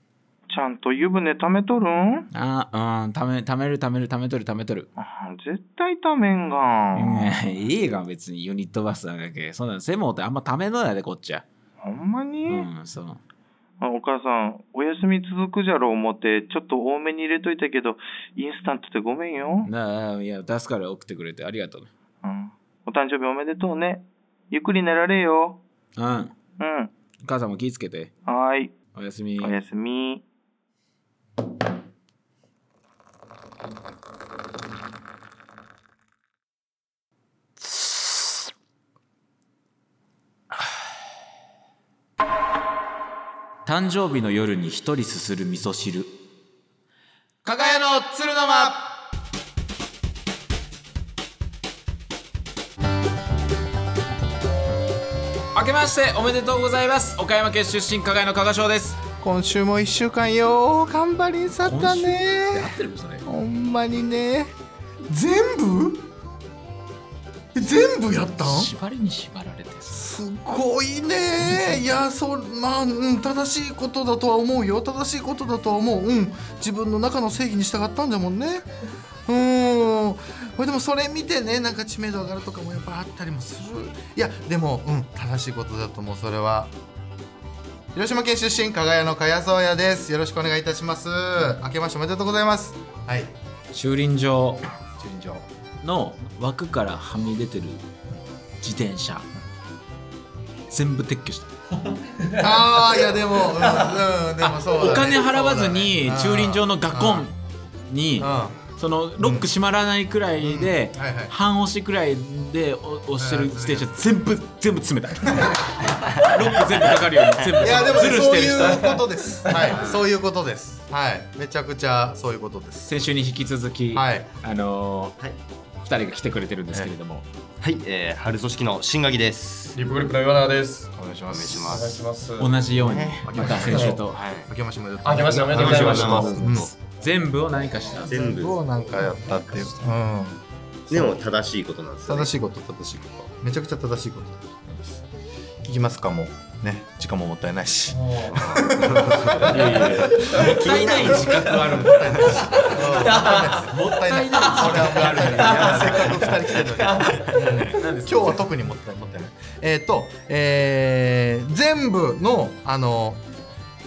ちゃんと湯船溜めとるんあ、うん、ため、ためる、ためる、ためとる、ためとる。あ絶対溜めんがん。うん いいが別にユニットバスなんだけどそんなの、セモってあんまためのやで、こっちは。ほんまに、うん、そう。あお母さん、お休み続くじゃろう思って、ちょっと多めに入れといたけど、インスタントでごめんよ。なあ、いや、助かる、送ってくれてありがとう。うん。お誕生日おめでとうね。ゆっくり寝られよ。うん。うん。母さんも気ぃつけて。はーい。おやすみ。おやすみ。誕生日の夜に一人すする味噌汁加賀屋の鶴の間明けましておめでとうございます岡山県出身加賀屋の加賀翔です今週も一週間よう頑張りんさった合ねってるそれほんまにね全部え全部やったん縛りに縛られてさすごいねいやそうまあ、うん、正しいことだとは思うよ正しいことだとは思ううん自分の中の正義に従ったんじゃもんねうんこれでもそれ見てねなんか知名度上がるとかもやっぱあったりもするいやでもうん正しいことだと思うそれは広島県出身加賀屋の加谷宗也ですよろしくお願いいたします明けましておめでとうございますはい駐輪場駐輪場の枠からはみ出てる自転車全部撤去したああいやでも、うん、うん、でもそうだ、ね、お金払わずに駐そうだね輪場のガコンにうんうんそのロック閉まらないくらいでうんはいはい半押しくらいでお押してる自転車全部全部詰めた ロック全部かかるように全部いやでもズルしそうてるいうこ人と です。はい、そういうことです。はい、めちゃくちゃそういうことです。先週に引き続きあはい、のーはい二人が来てくれてるんですけれどもはい、えー、春組織の新垣です。リップグリップの岩永です。お願いしおま願いす。します。します同じようにねまた先週とはい。明けましておめでとう。明けましておめでとうございますす。全部を何かした全全部部をなんかやったっていう。うん、でも正しいことなんですよ、ね。正しいこと正しいこと。めちゃくちゃ正しいことだと思います。聞きますかもう。ね、時間ももったいないし。いやいやい やもったいない自覚はあるもんもったいない。これはもったいない。せっかく二人来てるのに。なんです 今日は特にもったいもったいない。えっ、と、えー全部のあの